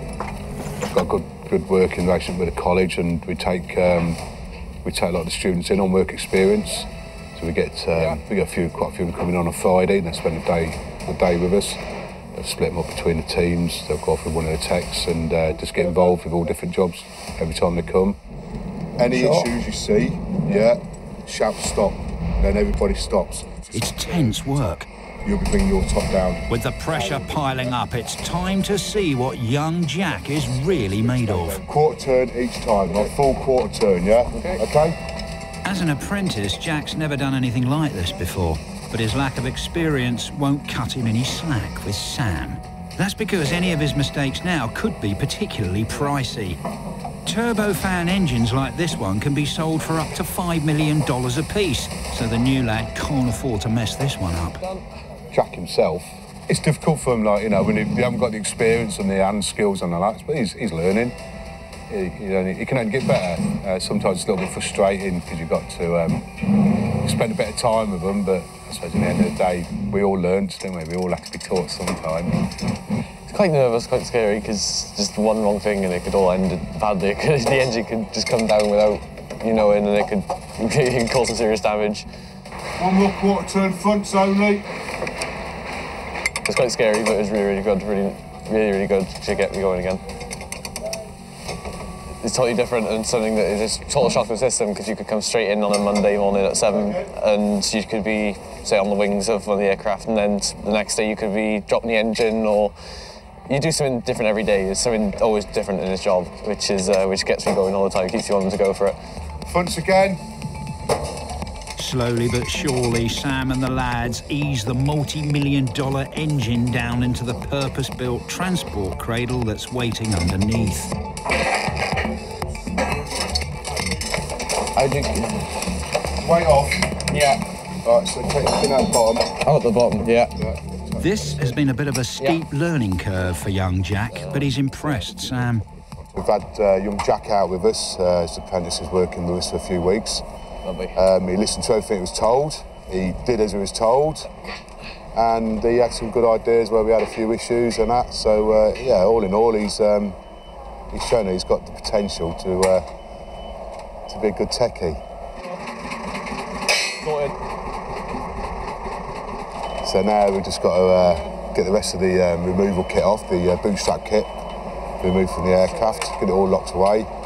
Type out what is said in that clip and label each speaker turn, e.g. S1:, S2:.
S1: Got good, good working relationship with the college, and we take um, we take a lot of the students in on work experience. So we get um, we get a few, quite a few coming on on a Friday, and they spend the day the day with us. They'll split them up between the teams. They'll go off with one of the techs and uh, just get involved with all different jobs every time they come. Any sure. issues you see, yeah, shout stop. Then everybody stops.
S2: It's tense work.
S1: You'll be bringing your top down.
S2: With the pressure piling up, it's time to see what young Jack is really made of.
S1: Quarter turn each time, not full quarter turn, yeah? Okay. okay?
S2: As an apprentice, Jack's never done anything like this before but his lack of experience won't cut him any slack with Sam. That's because any of his mistakes now could be particularly pricey. Turbofan engines like this one can be sold for up to $5 million a piece, so the new lad can't afford to mess this one up.
S1: Jack himself, it's difficult for him, like, you know, when he, he haven't got the experience and the hand skills and the that, but he's, he's learning. He, he, he, can only get better. Uh, sometimes it's a little bit frustrating because you've got to um, spend a bit of time with them, but I suppose at the end of the day, we all learned, don't we? We all have to be taught sometime.
S3: It's quite nervous, quite scary, because just one wrong thing and it could all end badly. the engine could just come down without you knowing and it could, it could cause some serious damage.
S1: One more quarter turn fronts only.
S3: It's quite scary, but it was really, really good, really, really, really good to get me going again is totally different and something that is just total shock to the system because you could come straight in on a Monday morning at seven and you could be, say, on the wings of one of the aircraft and then the next day you could be dropping the engine or you do something different every day. There's something always different in this job, which is uh, which gets me going all the time, keeps you wanting to go for it.
S1: Once again.
S2: Slowly but surely, Sam and the lads ease the multi-million dollar engine down into the purpose-built transport cradle that's waiting underneath.
S1: I think. Way off.
S3: Yeah.
S1: Right, so take the pin at the bottom.
S3: Oh, at the bottom, yeah.
S2: yeah. This has been a bit of a steep yeah. learning curve for young Jack, but he's impressed Sam.
S1: We've had uh, young Jack out with us. Uh, his apprentice is working with us for a few weeks.
S3: Lovely.
S1: Um, he listened to everything he was told. He did as he was told. And he had some good ideas where we had a few issues and that. So, uh, yeah, all in all, he's, um, he's shown that he's got the potential to uh, to be a good techie. So now we've just got to uh, get the rest of the um, removal kit off, the uh, bootstrap kit, removed from the aircraft, get it all locked away,